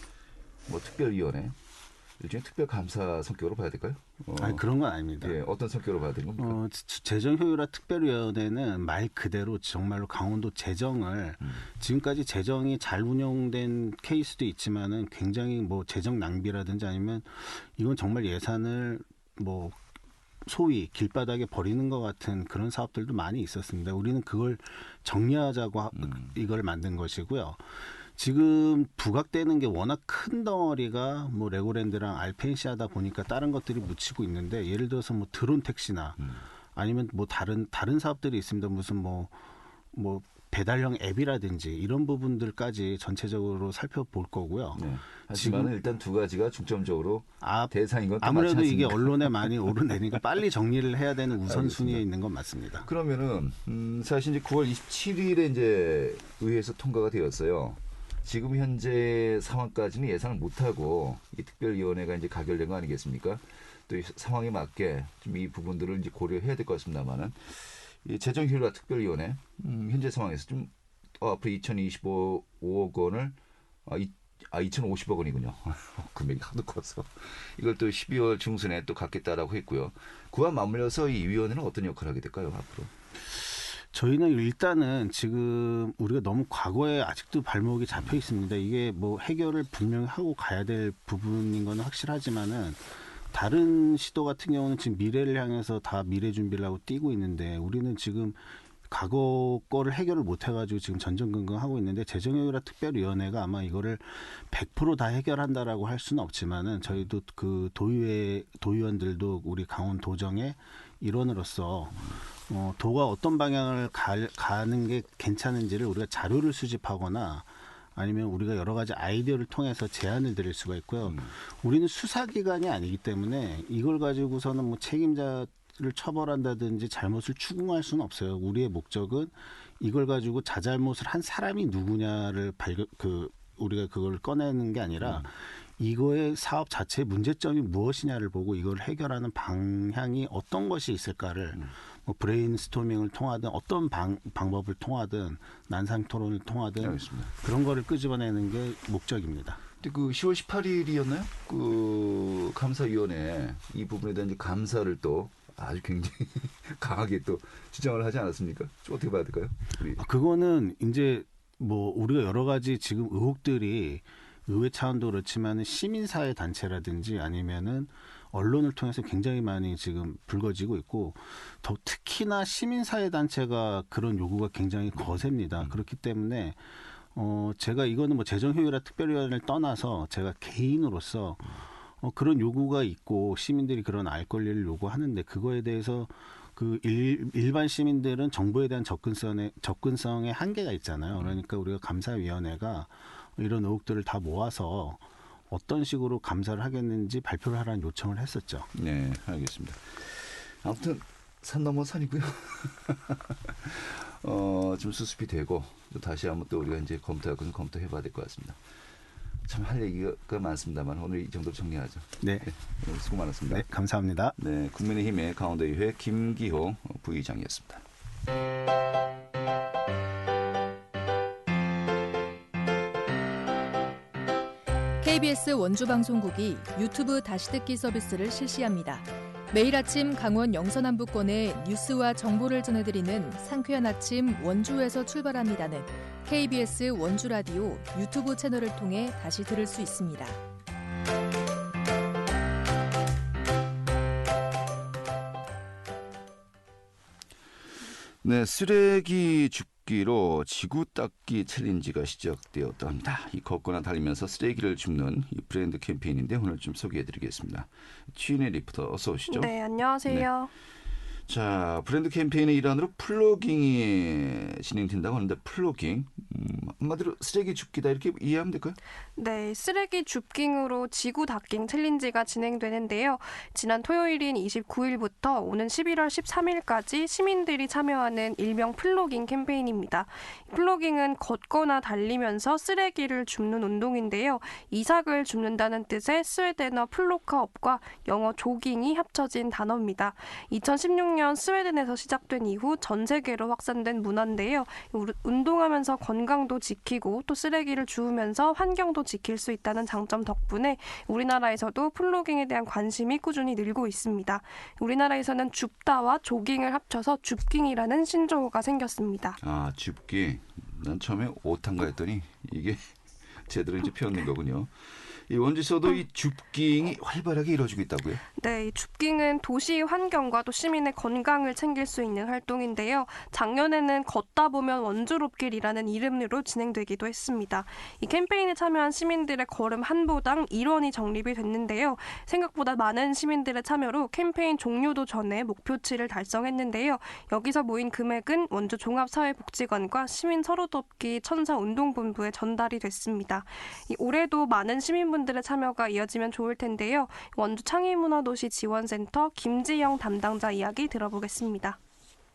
뭐 특별위원회 일종의 특별 감사 성격으로 봐야 될까요? 어, 아니 그런 건 아닙니다. 예, 어떤 성격으로 봐야 되는 겁니까? 어, 지- 재정 효율화 특별위원회는 말 그대로 정말로 강원도 재정을 음. 지금까지 재정이 잘 운영된 케이스도 있지만은 굉장히 뭐 재정 낭비라든지 아니면 이건 정말 예산을 뭐 소위 길바닥에 버리는 것 같은 그런 사업들도 많이 있었습니다. 우리는 그걸 정리하자고 하- 음. 이걸 만든 것이고요. 지금 부각되는 게 워낙 큰 덩어리가 뭐 레고랜드랑 알펜시아다 보니까 다른 것들이 묻히고 있는데 예를 들어서 뭐 드론 택시나 음. 아니면 뭐 다른 다른 사업들이 있습니다. 무슨 뭐뭐 배달형 앱이라든지 이런 부분들까지 전체적으로 살펴볼 거고요. 네. 하지만 일단 두 가지가 중점적으로 아, 대상인 건또 아무래도 이게? 언론에 많이 오르내니까 빨리 정리를 해야 되는 우선순위에. 있는 건 맞습니다. 그러면은 음, 사실 이제 9월 27일에 이제 의회에서 통과가 되었어요. 지금 현재 상황까지는 예상을 못하고 이 특별위원회가 이제 가결된 거 아니겠습니까? 또이 상황에 맞게 좀 이 부분들을 이제 고려해야 될 것 같습니다만은 이 재정효율화 특별위원회 음, 현재 상황에서 좀 어, 앞으로 2025 5억 원을 아, 이, 아 2,050억 원이군요. 금액이 하도 커서 이걸 또 12월 중순에 또 갖겠다라고 했고요. 그와 맞물려서 이 위원회는 어떤 역할을 하게 될까요 앞으로? 저희는 일단은 지금 우리가 너무 과거에 아직도 발목이 잡혀 있습니다. 이게 뭐 해결을 분명히 하고 가야 될 부분인 건 확실하지만은 다른 시도 같은 경우는 지금 미래를 향해서 다 미래 준비를 하고 뛰고 있는데 우리는 지금 과거 거를 해결을 못 해가지고 지금 전전긍긍 하고 있는데 재정효율화 특별위원회가 아마 이거를 100%다 해결한다라고 할 수는 없지만은 저희도 그 도의회 도의원들도 우리 강원 도정의 일원으로서 어, 도가 어떤 방향을 가, 가는 게 괜찮은지를 우리가 자료를 수집하거나 아니면 우리가 여러 가지 아이디어를 통해서 제안을 드릴 수가 있고요. 음. 우리는 수사기관이 아니기 때문에 이걸 가지고서는 뭐 책임자 를 처벌한다든지 잘못을 추궁할 수는 없어요. 우리의 목적은 이걸 가지고 자잘못을 한 사람이 누구냐를 발견 그 우리가 그걸 꺼내는 게 아니라 이거의 사업 자체의 문제점이 무엇이냐를 보고 이걸 해결하는 방향이 어떤 것이 있을까를 뭐 브레인스토밍을 통하든 어떤 방, 방법을 통하든 난상 토론을 통하든 알겠습니다. 그런 거를 끄집어내는 게 목적입니다. 근데 그 10월 18일이었나요? 그 감사위원회 이 부분에 대한 감사를 또 아주 굉장히 강하게 또 주장을 하지 않았습니까? 좀 어떻게 봐야 될까요? 우리 아, 그거는 이제 뭐 우리가 여러 가지 지금 의혹들이 의회 차원도 그렇지만 시민사회 단체라든지 아니면은 언론을 통해서 굉장히 많이 지금 불거지고 있고 더 특히나 시민사회 단체가 그런 요구가 굉장히 거셉니다. 그렇기 때문에 어 제가 이거는 뭐 재정 효율화 특별위원회를 떠나서 제가 개인으로서 어 그런 요구가 있고 시민들이 그런 알 권리를 요구하는데 그거에 대해서 그 일, 일반 시민들은 정보에 대한 접근성에 접근성에 한계가 있잖아요. 그러니까 우리가 감사위원회가 이런 의혹들을 다 모아서 어떤 식으로 감사를 하겠는지 발표를 하라는 요청을 했었죠. 네, 알겠습니다. 아무튼 산 넘어 산이고요. 어, 좀 수습이 되고 또 다시 한번 또 우리가 이제 검토할 것은 검토해 봐야 될 것 같습니다. 참 할 얘기가 많습니다만 오늘 이 정도로 정리하죠. 네. 네, 수고 많았습니다. 네, 감사합니다. 네, 국민의힘의 강원도의회 김기홍 부의장이었습니다. KBS 원주방송국이 유튜브 다시 듣기 서비스를 실시합니다. 매일 아침 강원 영서남부권의 뉴스와 정보를 전해드리는 상쾌한 아침 원주에서 출발합니다는 KBS 원주라디오 유튜브 채널을 통해 다시 들을 수 있습니다. 네, 쓰레기 줍 기로 지구 닦기 챌린지가 시작되었다 합니다. 이 걷거나 달리면서 쓰레기를 줍는 이 브랜드 캠페인인데 오늘 좀 소개해드리겠습니다. 취인의 리포터 어서 오시죠. 네, 안녕하세요. 자, 브랜드 캠페인의 일환으로 플로깅이 진행된다고 하는데 플로깅 음, 한마디로 쓰레기 줍기다 이렇게 이해하면 될까요? 네, 쓰레기 줍깅으로 지구 닦깅 챌린지가 진행되는데요. 지난 토요일인 29일부터 오는 11월 13일까지 시민들이 참여하는 일명 플로깅 캠페인입니다. 플로깅은 걷거나 달리면서 쓰레기를 줍는 운동인데요. 이삭을 줍는다는 뜻의 스웨덴어 플로카업과 영어 조깅이 합쳐진 단어입니다. 2016년 스웨덴에서 시작된 이후 전 세계로 확산된 문화인데요. 운동하면서 건강도 지키고 또 쓰레기를 주우면서 환경도 지킬 수 있다는 장점 덕분에 우리나라에서도 플로깅에 대한 관심이 꾸준히 늘고 있습니다. 우리나라에서는 줍다와 조깅을 합쳐서 줍깅이라는 신조어가 생겼습니다. 아, 줍기. 난 처음에 오탄가 했더니 이게 제대로 이제 표현된 거군요. 이 원주에서도 이 줍깅이 활발하게 이루어지고 있다고요? 네, 이 줍깅은 도시 환경과 또 시민의 건강을 챙길 수 있는 활동인데요. 작년에는 걷다 보면 원주롭길이라는 이름으로 진행되기도 했습니다. 이 캠페인에 참여한 시민들의 걸음 한 보당 1원이 적립이 됐는데요. 생각보다 많은 시민들의 참여로 캠페인 종료도 전에 목표치를 달성했는데요. 여기서 모인 금액은 원주 종합사회복지관과 시민 서로돕기 천사운동본부에 전달이 됐습니다. 이 올해도 많은 시민 분들의 참여가 이어지면 좋을 텐데요. 원주 창의문화도시 지원센터 김지영 담당자 이야기 들어보겠습니다.